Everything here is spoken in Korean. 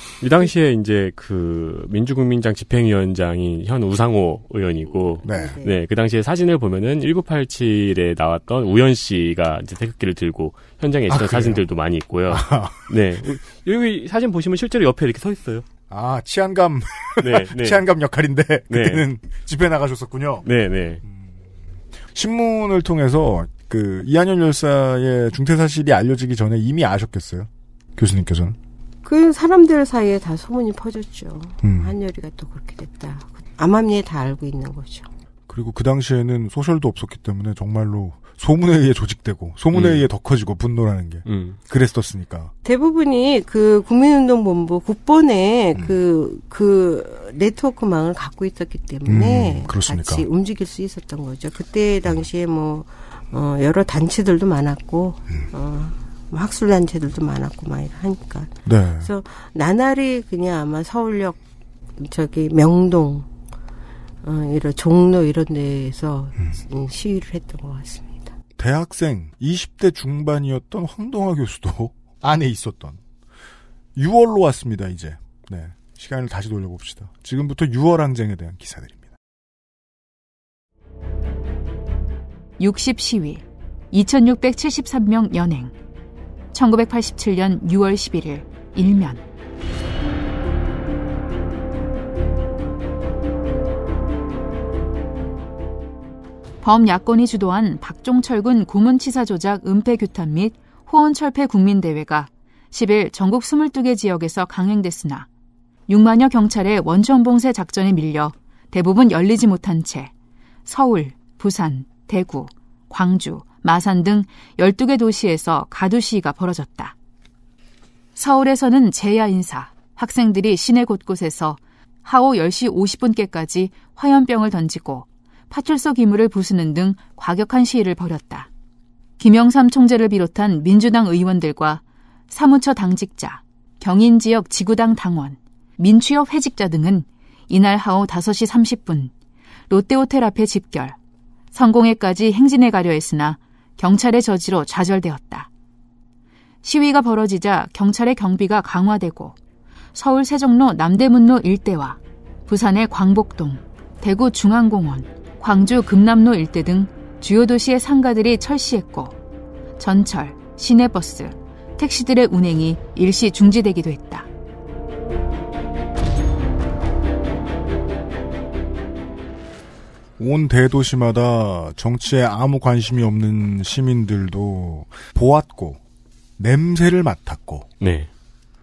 이 당시에 이제 그 민주국민장 집행위원장이 현 우상호 의원이고, 네. 네, 그 당시에 사진을 보면은 1987에 나왔던 우연 씨가 이제 태극기를 들고 현장에 있었던 아, 사진들도 많이 있고요. 아. 네. 여기 사진 보시면 실제로 옆에 이렇게 서 있어요. 아, 치안감. 네, 네. 치안감 역할인데, 네. 그때는 네. 집회 나가셨었군요. 네, 네. 음, 신문을 통해서 그 이한열 열사의 중태 사실이 알려지기 전에 이미 아셨겠어요? 교수님께서는? 그 사람들 사이에 다 소문이 퍼졌죠. 음. 한여리가 또 그렇게 됐다. 암암리에 다 알고 있는 거죠. 그리고 그 당시에는 소셜도 없었기 때문에 정말로 소문에 의해 조직되고 소문에 음. 의해 더 커지고 분노라는 게 음. 그랬었으니까 대부분이 그 국민운동본부 국본에 그그 음. 그 네트워크망을 갖고 있었기 때문에 음, 같이 움직일 수 있었던 거죠. 그때 당시에 뭐 어, 여러 단체들도 많았고 음. 어, 뭐 학술단체들도 많았고 막 하니까. 네. 그래서 나날이 그냥 아마 서울역 저기 명동 어, 이런 종로 이런 데에서 음. 시위를 했던 것 같습니다. 대학생 20대 중반이었던 황동화 교수도 안에 있었던 6월로 왔습니다. 이제 네 시간을 다시 돌려봅시다. 지금부터 6월 항쟁에 대한 기사들입니다. 60 시위 2673명 연행 1987년 6월 11일 일면. 범야권이 주도한 박종철군 구문치사 조작 은폐 규탄 및 호언철폐 국민대회가 10일 전국 22개 지역에서 강행됐으나 6만여 경찰의 원천봉쇄 작전에 밀려 대부분 열리지 못한 채 서울, 부산, 대구, 광주, 마산 등 12개 도시에서 가두 시위가 벌어졌다. 서울에서는 제야 인사, 학생들이 시내 곳곳에서 하오 10시 50분께까지 화염병을 던지고 파출소 기물을 부수는 등 과격한 시위를 벌였다. 김영삼 총재를 비롯한 민주당 의원들과 사무처 당직자, 경인 지역 지구당 당원, 민취업 회직자 등은 이날 하오 5시 30분 롯데호텔 앞에 집결, 성공회까지 행진해 가려 했으나 경찰의 저지로 좌절되었다. 시위가 벌어지자 경찰의 경비가 강화되고 서울 세종로 남대문로 일대와 부산의 광복동, 대구 중앙공원, 광주 금남로 일대 등 주요 도시의 상가들이 철시했고 전철, 시내버스, 택시들의 운행이 일시 중지되기도 했다. 온 대도시마다 정치에 아무 관심이 없는 시민들도 보았고 냄새를 맡았고 네.